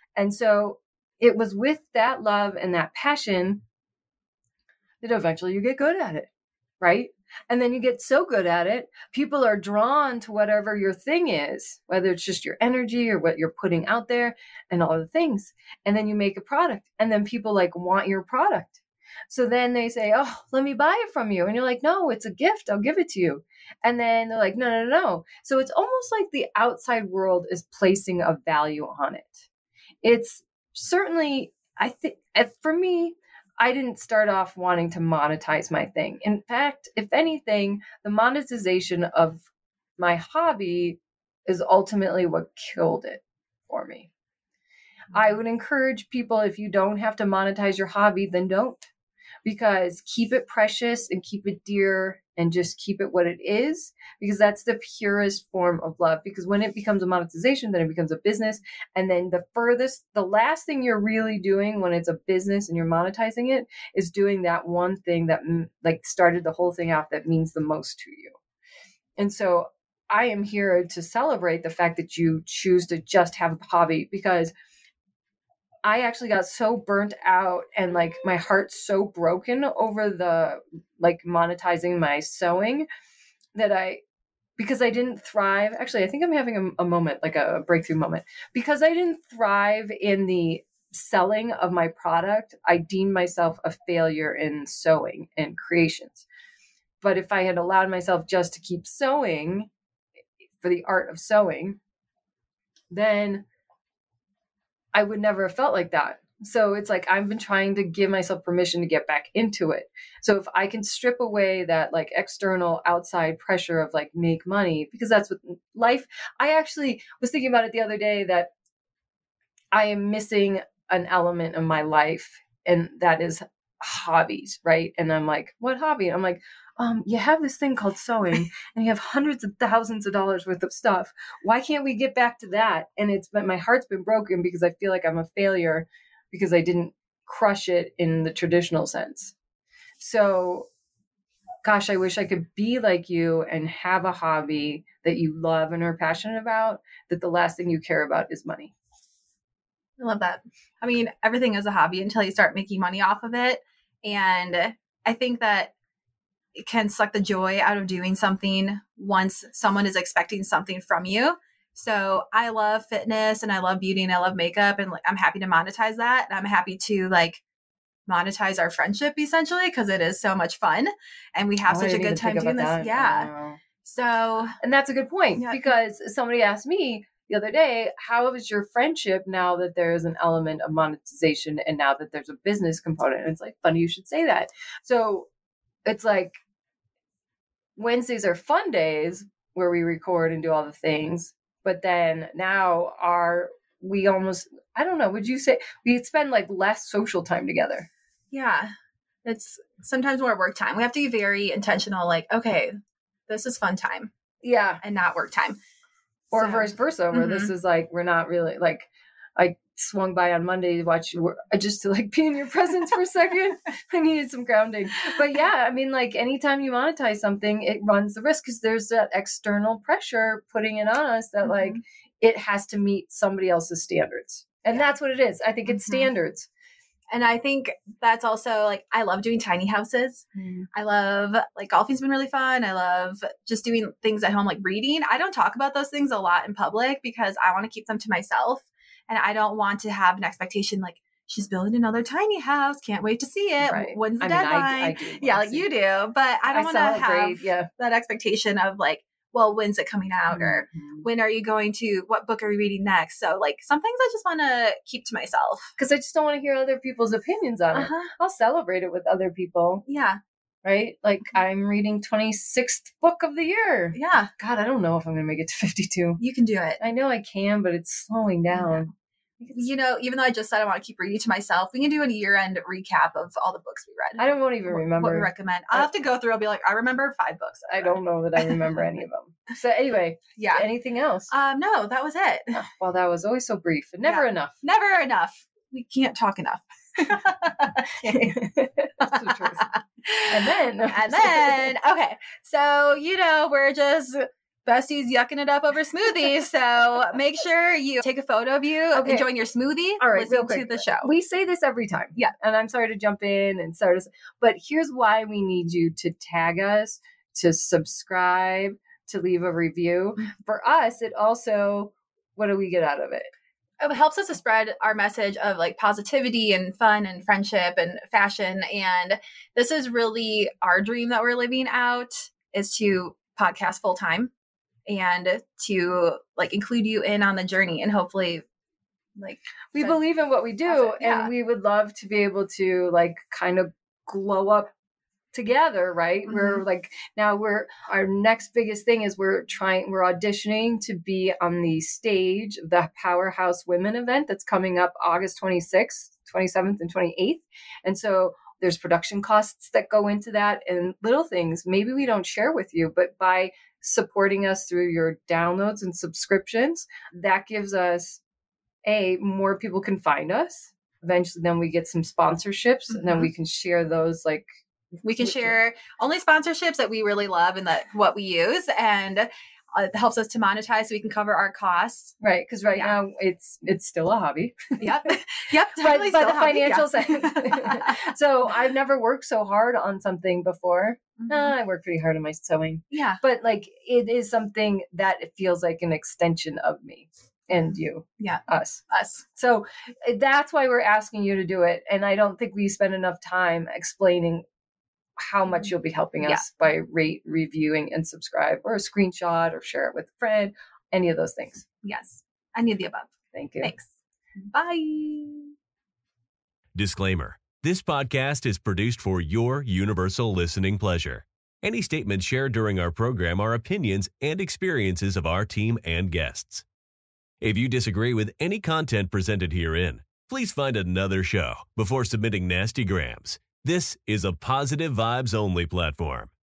And so it was with that love and that passion that eventually you get good at it, right? And then you get so good at it, people are drawn to whatever your thing is, whether it's just your energy or what you're putting out there and all the things. And then you make a product, and then people like want your product. So then they say, Oh, let me buy it from you. And you're like, No, it's a gift. I'll give it to you. And then they're like, No, no, no. So it's almost like the outside world is placing a value on it. It's certainly, I think, for me, I didn't start off wanting to monetize my thing. In fact, if anything, the monetization of my hobby is ultimately what killed it for me. I would encourage people if you don't have to monetize your hobby, then don't. Because keep it precious and keep it dear and just keep it what it is, because that's the purest form of love. Because when it becomes a monetization, then it becomes a business. And then the furthest, the last thing you're really doing when it's a business and you're monetizing it is doing that one thing that like started the whole thing out that means the most to you. And so I am here to celebrate the fact that you choose to just have a hobby because I actually got so burnt out and like my heart so broken over the like monetizing my sewing that I because I didn't thrive. Actually, I think I'm having a, a moment, like a breakthrough moment. Because I didn't thrive in the selling of my product, I deemed myself a failure in sewing and creations. But if I had allowed myself just to keep sewing for the art of sewing, then I would never have felt like that. So it's like I've been trying to give myself permission to get back into it. So if I can strip away that like external outside pressure of like make money, because that's what life, I actually was thinking about it the other day that I am missing an element of my life, and that is hobbies, right? And I'm like, what hobby? I'm like, um, you have this thing called sewing and you have hundreds of thousands of dollars worth of stuff. Why can't we get back to that? And it's but my heart's been broken because I feel like I'm a failure because I didn't crush it in the traditional sense. So gosh, I wish I could be like you and have a hobby that you love and are passionate about, that the last thing you care about is money. I love that. I mean, everything is a hobby until you start making money off of it. And I think that it can suck the joy out of doing something once someone is expecting something from you. So I love fitness and I love beauty and I love makeup and like, I'm happy to monetize that. And I'm happy to like monetize our friendship essentially because it is so much fun and we have oh, such a good time doing this. That. Uh-huh. Yeah. So and that's a good point yeah. because somebody asked me the other day, how is your friendship now that there is an element of monetization and now that there's a business component? And it's like funny you should say that. So it's like Wednesdays are fun days where we record and do all the things, but then now our we almost I don't know, would you say we spend like less social time together? Yeah. It's sometimes more work time. We have to be very intentional, like, okay, this is fun time. Yeah. And not work time or so, vice versa, where mm-hmm. this is like we're not really like I swung by on Monday to watch you work, just to like be in your presence for a second. I needed some grounding, but yeah, I mean, like anytime you monetize something, it runs the risk because there's that external pressure putting it on us that mm-hmm. like it has to meet somebody else's standards, and yeah. that's what it is. I think it's mm-hmm. standards. And I think that's also like I love doing tiny houses. Mm. I love like golfing's been really fun. I love just doing things at home like reading. I don't talk about those things a lot in public because I want to keep them to myself and I don't want to have an expectation like she's building another tiny house. Can't wait to see it. Right. When's the I deadline? Mean, I, I yeah, like you do, but I don't want to have yeah. that expectation of like well, when's it coming out? Mm-hmm. Or when are you going to, what book are you reading next? So, like, some things I just want to keep to myself. Because I just don't want to hear other people's opinions on uh-huh. it. I'll celebrate it with other people. Yeah. Right? Like, I'm reading 26th book of the year. Yeah. God, I don't know if I'm going to make it to 52. You can do it. I know I can, but it's slowing down. Yeah. You know, even though I just said I want to keep reading to myself, we can do a year-end recap of all the books we read. I don't won't even remember what we recommend. I'll have to go through. I'll be like, I remember five books. I, I don't know that I remember any of them. So anyway, yeah. Anything else? Um, no, that was it. well, that was always so brief and never yeah. enough. Never enough. We can't talk enough. That's the truth. And then, and then, okay. So, you know, we're just besties yucking it up over smoothies. So make sure you take a photo of you Okay. enjoying your smoothie. All right, Listen real quick. to the show. we say this every time. Yeah. And I'm sorry to jump in and start us, but here's why we need you to tag us, to subscribe, to leave a review. For us, it also, what do we get out of it? It helps us to spread our message of like positivity and fun and friendship and fashion. And this is really our dream that we're living out is to podcast full time and to like include you in on the journey and hopefully like We So- believe in what we That's do, it, yeah. and we would love to be able to like kind of glow up together, right? We're Mm-hmm. like now we're our next biggest thing is we're trying we're auditioning to be on the stage of the Powerhouse Women event that's coming up August 26th, 27th and 28th. And so there's production costs that go into that and little things maybe we don't share with you, but by supporting us through your downloads and subscriptions, that gives us a more people can find us. Eventually then we get some sponsorships and Mm-hmm. then we can share those like we can Which- share only sponsorships that we really love and that what we use and uh, it helps us to monetize so we can cover our costs Right, because right Yeah. now it's it's still a hobby. yep yep totally by still the happy, yeah. financial sense. so I've never worked so hard on something before. Uh, Mhm. I work pretty hard on my sewing, yeah but like it is something that it feels like an extension of me and you, Yeah. us. us So eh, that's why we're asking you to do it, and I don't think we spend enough time explaining how much you'll be helping Yeah. us by rate, reviewing, and subscribe, or a screenshot, or share it with a friend. Any of those things. yes i need the above Thank you. thanks bye Disclaimer This podcast is produced for your universal listening pleasure. Any statements shared during our program are opinions and experiences of our team and guests. If you disagree with any content presented herein, please find another show before submitting nasty grams. This is a positive vibes only platform.